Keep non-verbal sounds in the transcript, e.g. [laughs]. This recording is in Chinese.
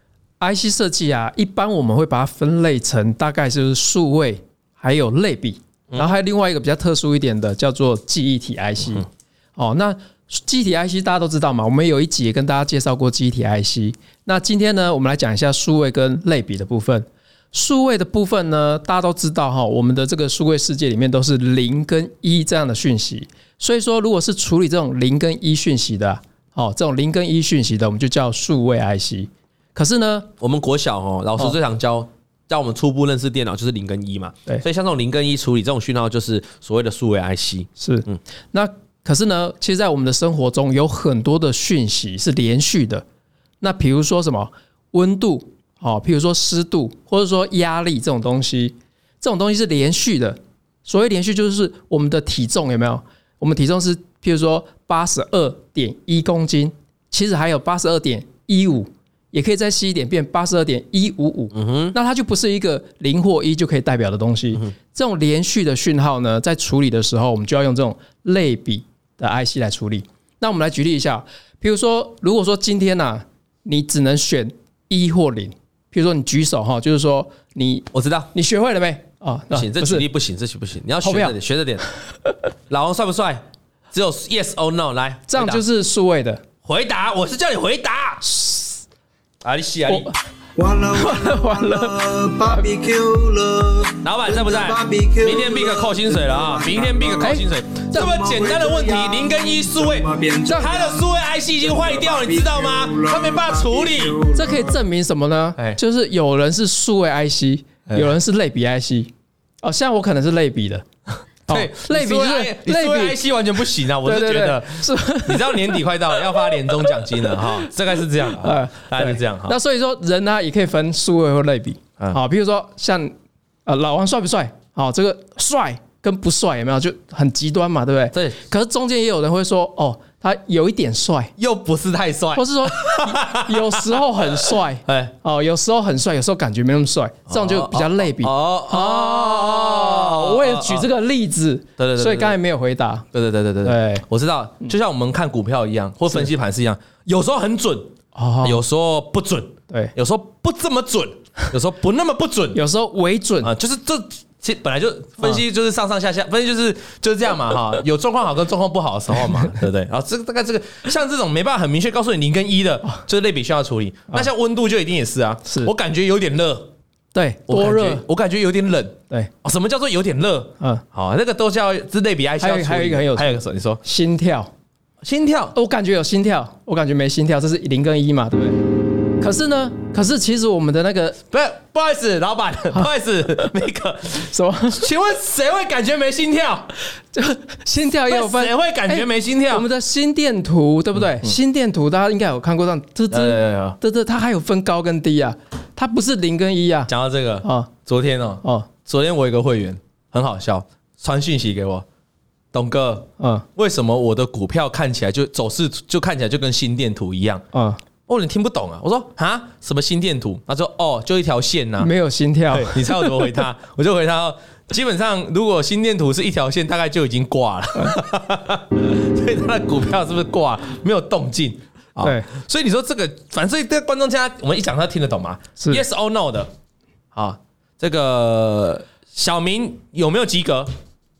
，IC 设计啊，一般我们会把它分类成大概就是数位，还有类比，然后还有另外一个比较特殊一点的叫做记忆体 IC。哦，那记忆体 IC 大家都知道嘛，我们有一集也跟大家介绍过记忆体 IC。那今天呢，我们来讲一下数位跟类比的部分。数位的部分呢，大家都知道哈，我们的这个数位世界里面都是零跟一这样的讯息，所以说如果是处理这种零跟一讯息的啊，哦，这种零跟一讯息的，我们就叫数位 IC。可是呢，我们国小哦，老师哦最常教。教我们初步认识电脑就是零跟一嘛，对所以像这种零跟一处理这种讯号，就是所谓的数位 IC。是，嗯那可是呢，其实，在我们的生活中有很多的讯息是连续的。那比如说什么温度，哦，譬如说湿度，或者说压力这种东西，这种东西是连续的。所谓连续，就是我们的体重有没有？我们体重是譬如说八十二点一公斤，其实还有八十二点一五，也可以再细一点变八十二点一五嗯五。那它就不是一个零或一就可以代表的东西。这种连续的讯号呢，在处理的时候，我们就要用这种类比的 IC 来处理。那我们来举例一下，比如说，如果说今天呐、你只能选一或零，比如说你举手哈，就是说你我知道，你学会了没啊？不行，这不举是例不行，这举不行，你要学投着票点， [laughs] 学着点。老王帅不帅？只有 yes or no 来，这样就是是数位的，回答，我是叫你回答。啊，你洗啊你！[laughs] 完了完了完了，barbecue 了，老板在不在？明天 Big 扣薪水了啊！明天 Big 哎扣薪水，这么简单的问题，零跟一数位，他的数位 IC 已经坏掉，你知道吗？他没办法处理。这可以证明什么呢哎？就是有人是数位 IC，哎有人是类比 IC。哦，像我可能是类比的，哦对，类比你数就位是 I- 你数类位比 IC 完全不行啊！我对是对觉对得，，是。你知道年底快到了，要发年终奖金了哈，大概是这样，啊呃，大概是这样哈那。所以说，人呢也可以分数位或类比。嗯好，比如说像呃老王帅不帅？好，这个帅跟不帅有没有就很极端嘛，对不对？对，可是中间也有人会说，哦，他有一点帅，又不是太帅或，是说有时候很帅，哎，哦，有时候很帅，有时候感觉没那么帅，这种就比较类比。哦哦，我也举这个，个例子，对对对所以刚才没有回答。对对对对对对，嗯我知道，就像我们看股票一样，或分析盘是一样，有时候很准，哦，有时候不准，对，有时候不这么准，有时候不那么不准有时候为准，啊，就是这。其实本来就分嗯析就是上上下下，分析就是就是这样嘛哈， [laughs] 有状况好跟状况不好的时候嘛，对不对？然后这个大概这个像这种没办法很明确告诉你零跟一的，就是类比需要处理。那像温度就一定也是啊，哦是我感觉有点热，对，我感多觉热，我感觉有点冷。对，哦什么叫做有点热？嗯，好，那个都叫是类比 I 需还要有处还理的。有一个很有趣还有一个什么？你说心跳。心跳我感觉有心跳，我感觉没心跳，这是零跟一嘛，对不对？可是呢，可是其实我们的那个不是，不好意思，[laughs] 老板，不好意思，那个，什么请问谁会感觉没心跳？就心跳也有分，谁会感觉没心跳哎我们的心电图对不对？心电图大家应该有看过，让这这对对对，这这它还有分高跟低啊，它不是零跟一啊，讲到这个，哦昨天哦，哦昨天我有一个会员很好笑，传讯息给我，董哥，嗯为什么我的股票看起来就走势就看起来就跟心电图一样？嗯，哦，你听不懂啊？我说啊，什么心电图？他说哦，就一条线呐、没有心跳对，你猜我怎么 [laughs] 回他？我就回他哦，基本上如果心电图是一条线，大概就已经挂了， [laughs] 所以他的股票是不是挂了没有动静？啊对，所以你说这个，反正对观众家，我们一讲他听得懂吗是？Yes or no 的，好，这个小明有没有及格？